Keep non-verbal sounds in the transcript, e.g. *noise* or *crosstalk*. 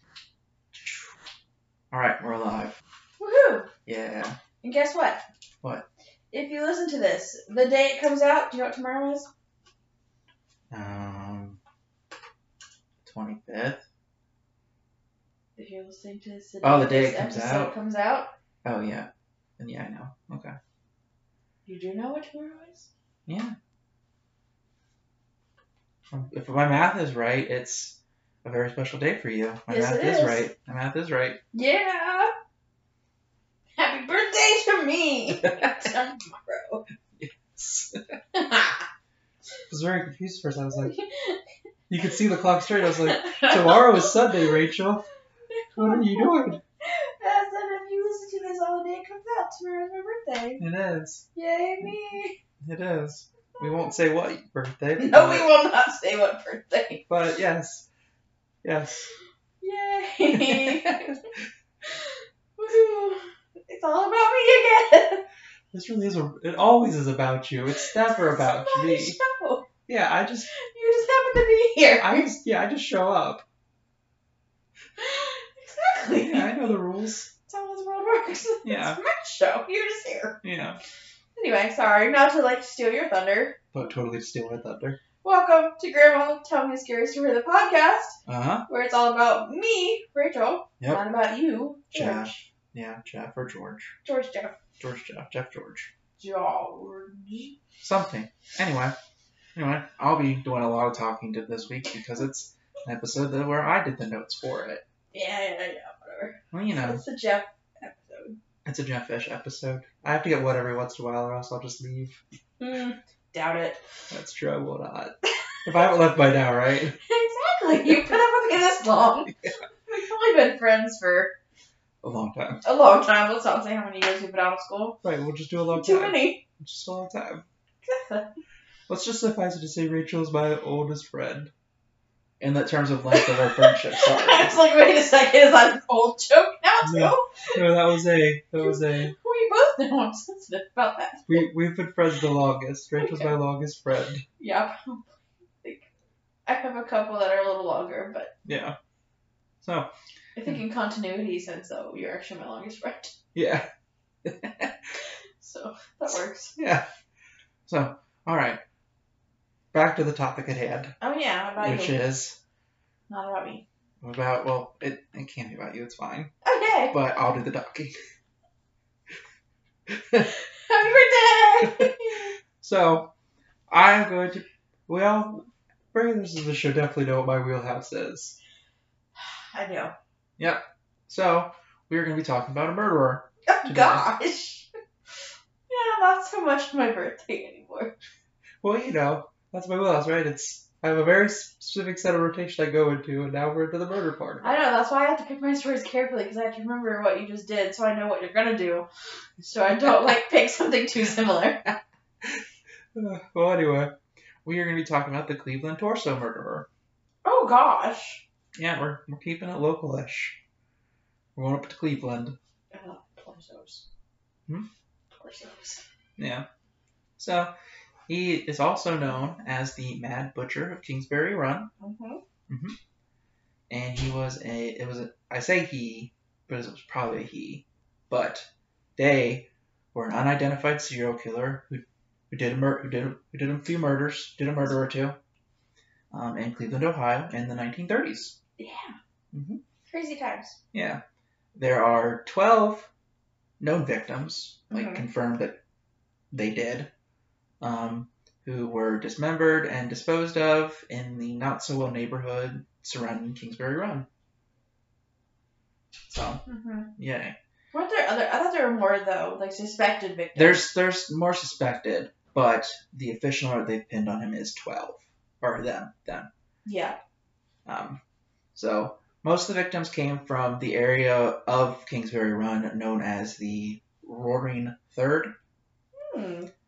All right, we're alive. Woohoo! Yeah. And guess what? What? If you listen to this, the day it comes out, do you know what tomorrow is? Um, 25th. If you're listening to this, Oh, the day this it comes episode out. comes out, Oh yeah. And yeah, I know. Okay. you do know what tomorrow is? Yeah. Um, If my math is right, it's a very special day for you. My Yes, math it is is. right. My math is *laughs* right. Yeah! Happy birthday to *laughs* me! *laughs* tomorrow. I was very confused first. I was *laughs* like, you could see the clock straight. I was like, tomorrow is Sunday, Rachel. What are you doing? That's that if you listen to this all the day it comes out, tomorrow's my birthday. It is. Yay *laughs* me! It is. We won't say what birthday. No, but- we will not say what birthday. But yes, yes. *laughs* Yay! *laughs* Woohoo! It's all about me again! This really is a. It always is about you. It's never about Somebody me. show. Yeah, I just, You just happen to be here. I just, yeah, I just show *laughs* up. exactly. Yeah, I know the rules. That's how this world works. Yeah. It's my show. You're just here. Yeah. Anyway, sorry. Not to like steal your thunder. But totally steal my thunder. Welcome to Grandma Tell Me a Scary Story, the podcast, Uh huh. where it's all about me, Rachel, Yep. not about you, Yeah. George. Yeah, Jeff or George. George, Jeff. George Jeff. Jeff George. George. Something. Anyway. Anyway, I'll be doing a lot of talking to this week because it's an episode that where I did the notes for it. Yeah, yeah, yeah, whatever. Well, you know, It's the Jeff episode. it's a Jeff Fish episode. I have to get one every once in a while or else I'll just leave. Hmm, doubt it. *laughs* That's true, I will *laughs* not. If I haven't left by now, right? exactly. You've been up with me *laughs* this long. We've only been friends for A long time. a long time. Let's not say how many years we've been out of school. Right, we'll just do a long Too time. many. *laughs* Just a long time. *laughs* Let's just suffice it to say Rachel's my oldest friend. In the terms of length of our friendship, *laughs* sorry. I was like, wait a second, is that an old joke now too? No. No, that was a that was a *laughs* We both know I'm sensitive about that. we we've been friends the longest. Rachel's my longest friend. Yeah. Like, I have a couple that are a little longer, but Yeah. So I think in continuity sense though, you're actually my longest friend. *laughs* yeah. So that works. Yeah. So, alright. Back to the topic at hand. Oh yeah, how about Which you? is Not about me. about well, it, it can't be about you, it's fine. Okay. But I'll do the talking. Happy birthday! *laughs* So, I'm going to. Well, regulars of the show definitely know what my wheelhouse is. I know. So, we're going to be talking about a murderer. Oh today. gosh. *laughs* Yeah, not so much my birthday anymore. Well, you know, that's my wheelhouse, right? It's I have a very specific set of rotation I go into, and now we're into the murder part. I know, that's why I have to pick my stories carefully because I have to remember what you just did so I know what you're gonna do. So I don't *laughs* like pick something too similar. Uh, well, anyway, we are going to be talking about the Cleveland torso murderer. Oh gosh. Yeah, we're, we're keeping it localish. We're going up to Cleveland. I love torsos. Hmm? Torsos. Yeah. So, he is also known as the Mad Butcher of Kingsbury Run. Mm-hmm. and he was a it was a, I say he but it was probably a he but they were an unidentified serial killer who who did a mur- who did a, who did a few murders did a murder or two um, in Cleveland Ohio in the 1930s Yeah. Mhm. Crazy times. yeah there are 12 known victims like Mhm. confirmed that they did um, who were dismembered and disposed of in the not so well neighborhood surrounding Kingsbury Run so Mm-hmm. Yeah. Weren't there other? I thought there were more though, like suspected victims. There's there's more suspected, but the official number they've pinned on him is twelve. Or them, them. Yeah. Um, so most of the victims came from the area of Kingsbury Run known as the Roaring Third, Hmm.